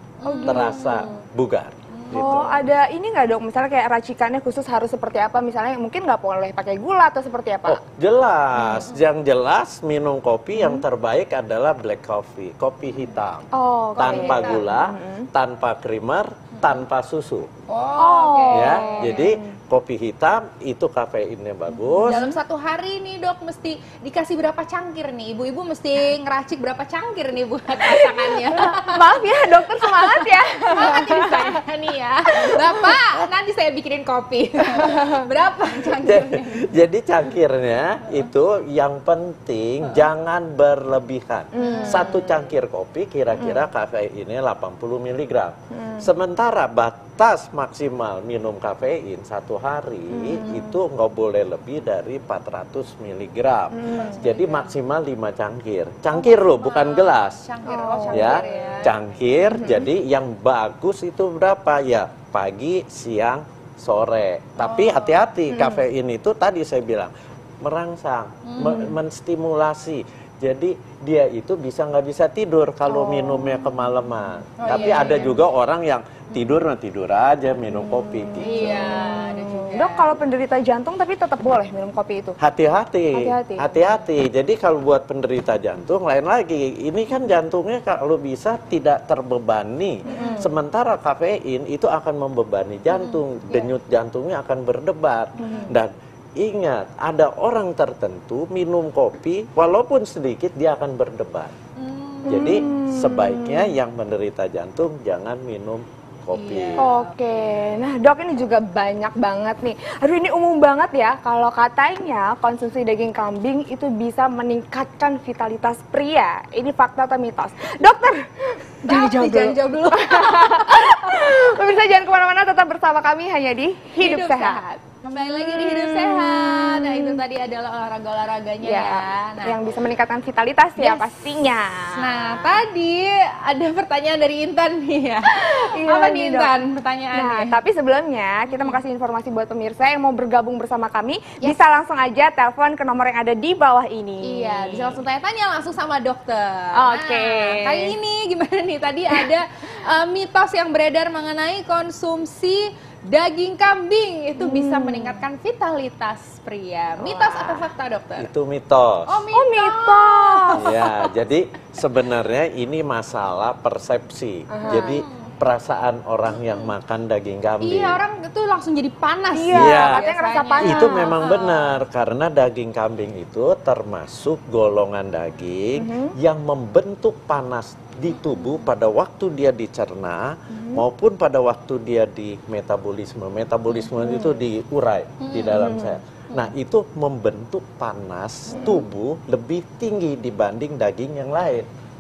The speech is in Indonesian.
terasa bugar. Gitu. Oh, ada ini nggak dok? Misalnya kayak racikannya khusus harus seperti apa? Misalnya mungkin nggak boleh pakai gula atau seperti apa? Oh, jelas. Yang jelas minum kopi yang terbaik adalah black coffee, kopi hitam. Oh, kopi tanpa hitam. gula, tanpa creamer, tanpa susu. Oh, oke. Ya, jadi kopi hitam itu kafeinnya bagus. Dalam satu hari nih dok mesti dikasih berapa cangkir nih? Ibu-ibu mesti ngeracik berapa cangkir nih buat pasangannya? Maaf ya dokter semangat ya. Semangat jadi saya nih ya. Bapak, nanti saya bikinin kopi. berapa cangkirnya? Jadi cangkirnya itu yang penting jangan berlebihan. Satu cangkir kopi kira-kira kafeinnya 80 mg. Sementara batas maksimal minum kafein satu hari itu nggak boleh lebih dari 400 mg. Jadi maksimal 5 cangkir. Cangkir loh, bukan gelas. Cangkir, oh, cangkir ya, ya. cangkir. Jadi yang bagus itu berapa ya? Pagi, siang, sore. Tapi Oh. hati-hati, Hmm. kafein itu tadi saya bilang merangsang, me- Hmm. menstimulasi. Jadi dia itu bisa nggak bisa tidur kalau minumnya kemalaman. Oh, Tapi iya, ada iya. juga orang yang tidur nah tidur aja minum kopi. Gitu. Iya, ada juga. Dok kalau penderita jantung tapi tetap boleh minum kopi itu. Hati-hati, Hati-hati. hati-hati. Jadi kalau buat penderita jantung lain lagi, ini kan jantungnya kalau bisa tidak terbebani. Sementara kafein itu akan membebani jantung, denyut jantungnya akan berdebar. Dan ingat, ada orang tertentu minum kopi walaupun sedikit dia akan berdebar. Jadi sebaiknya yang menderita jantung jangan minum kopi. Iya. Oke, nah dok ini juga banyak banget nih. Aduh ini umum banget ya, kalau katanya konsumsi daging kambing itu bisa meningkatkan vitalitas pria. Ini fakta atau mitos? Dokter, jangan Tapi jawab jangan dulu. jawab dulu. Pemirsa jangan ke mana-mana, tetap bersama kami hanya di Hidup, Sehat. Kembali lagi di hidup sehat. Nah itu tadi adalah olahraga-olahraganya ya. Nah, yang bisa meningkatkan vitalitas ya Yes. pastinya. Nah, tadi ada pertanyaan dari Intan nih ya. Iya Apa nih. Intan Nah, pertanyaannya? tapi sebelumnya kita mau kasih informasi buat pemirsa yang mau bergabung bersama kami, Yes. bisa langsung aja telepon ke nomor yang ada di bawah ini. Iya, bisa langsung tanya-tanya langsung sama dokter. Oke. Nah, kali ini gimana nih? Tadi ada eh, mitos yang beredar mengenai konsumsi daging kambing itu bisa Hmm. meningkatkan vitalitas pria. Mitos atau fakta, dokter? Itu mitos. Oh, mitos. Oh, mitos. Ya, jadi sebenarnya ini masalah persepsi. Jadi perasaan orang yang makan daging kambing. Iya, orang itu langsung jadi panas. Iya, Iya. katanya ngerasa panas. Itu memang benar karena daging kambing itu termasuk golongan daging Mhm. yang membentuk panas di tubuh pada waktu dia dicerna Mhm. maupun pada waktu dia di metabolisme. Metabolisme Mhm. itu diurai di dalam sel. Nah, itu membentuk panas Mhm. tubuh lebih tinggi dibanding daging yang lain.